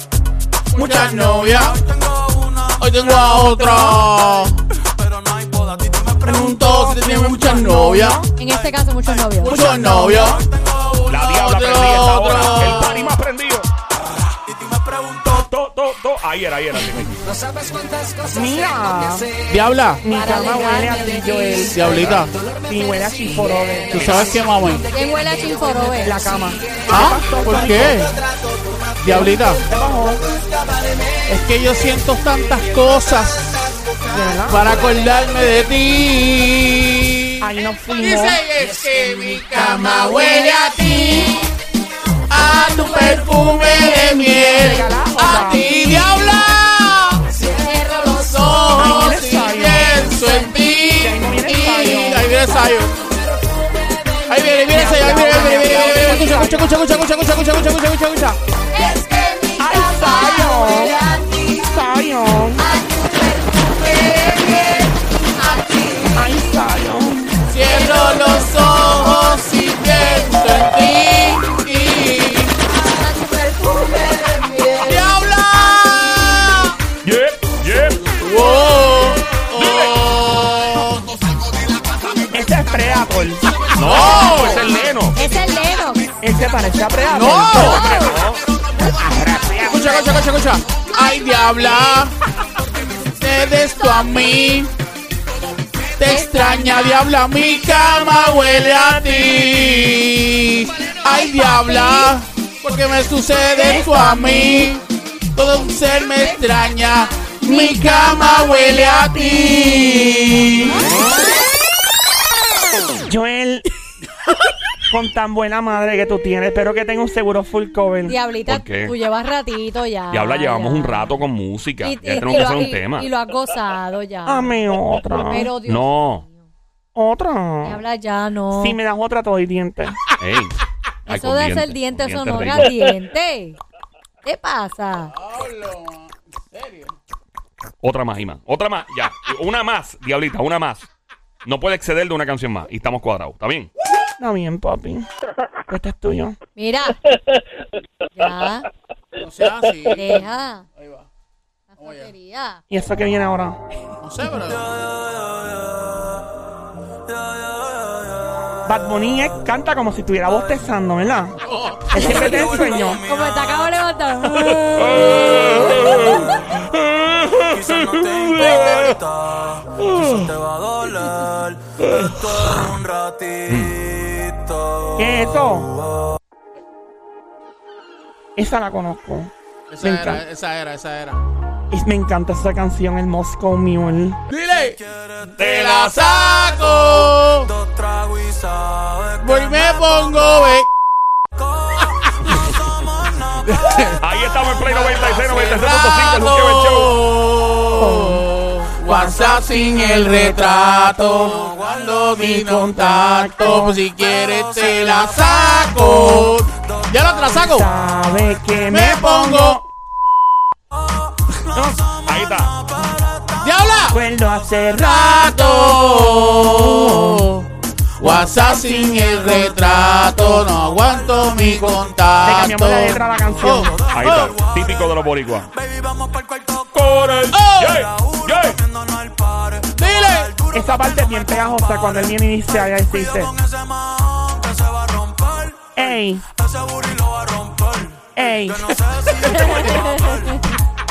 Muchas novias. hoy tengo una, Hoy tengo a otro. pero no hay boda. Titi me Preguntó si tiene muchas novias. En este caso, muchos novios. Muchos novios. La diabla Otro, prendida esta hora. otro. El party más prendido. Titi me preguntó, To, to, to. Ayer, ayer. así que- Mira, Diabla. mi cama huele a ti, Joel. Diablita. Sí, huele a chiforode. ¿Tú sabes qué, mami? ¿Quién huele a chinforobe? La cama. ¿Ah? ¿Por qué? Diablita. Te bajó, de Es que yo siento tantas cosas verdad. para acordarme de ti. Ahí nos fuimos. Pues Dice es que mi cama huele a ti, a tu perfume de miel, a ti diabla. Cierro los ojos y pienso en ti. Y- Ahí viene Sayo. Ahí viene, viene Sayo, ahí viene, ahí viene, ahí viene, ahí viene. Escucha, escucha, escucha, escucha, escucha, escucha, escucha, escucha, escucha, escucha. ¡Ay, Zion! ¡Zion! ¡Ay, Zion! Cierro los ojos y pienso en ti. ¡Diabla! Yep, yep. ¡Wow! Oh. Este es Predator. No, es el Leno. Es el Leno. Este parece a Predator. ¡No! Escucha, escucha, escucha, escucha. Ay, diabla. Cedes esto a mí. Te extraña, diabla. Mi cama huele a ti. Ay, diabla. Porque me sucede esto a mí. Todo un ser me extraña. Mi cama huele a ti. Joel, con tan buena madre que tú tienes, espero que tenga un seguro full cover. Diablita, ¿Por qué? tú llevas ratito ya. Y habla, llevamos ya. un rato con música. Y, Ya y- tenemos y que lo, hacer y- un tema. y lo has gozado ya. Dame otra. Pero Dios, No. Otra. habla ya, no. Si me das otra, todo doy diente. Ey. Ay, eso con debe ser dientes, diente, con eso dientes no ricos. era diente. ¿Qué pasa? Otra más, Iman. Otra más, ya. Una más, diablita, una más. No puede exceder de una canción más. Y estamos cuadrados, ¿está bien? Está bien, papi. Este es tuyo. Mira. Ya, No sea así. deja. Ahí va. La jotería. ¿Y eso que viene ahora? No sé, pero. Bad Bunny eh, canta como si estuviera bostezando, ¿verdad? Él siempre tiene sueño. Como está acabado de levantar. mamita, eso te va a doler. Esto es un ratito. ¿Qué es eso? Esa la conozco. Esa Me era, encanta. esa era, esa era. Es- me encanta esa canción, el Moscow Mule. Dile, te la saco. Dos tragos y sabes que Voy y me pongo, ve. no somos nada. Ahí estamos en Play 96, 96.5, el Juqueo el Show. WhatsApp sin el retrato, guardo mi contacto, si quieres te la saco. Ya la otra saco. ¿Sabe que me, Me pongo. Ahí está. ¡Diabla! acuerdo hacer Rato. WhatsApp sin el retrato, no aguanto mi Le contacto. cambiamos la letra a la canción. Ahí está. Típico de los boricuas. Oh. Baby, vamos para el cuarto. Oh. Yeah, yeah. Comiéndonos al par. Dile. Esta parte es bien pegajosa cuando él viene y dice, ahí ahí dice, Con ese man que se va a romper. ey, Ese booty lo va a romper. ey. No sé si te voy a romper.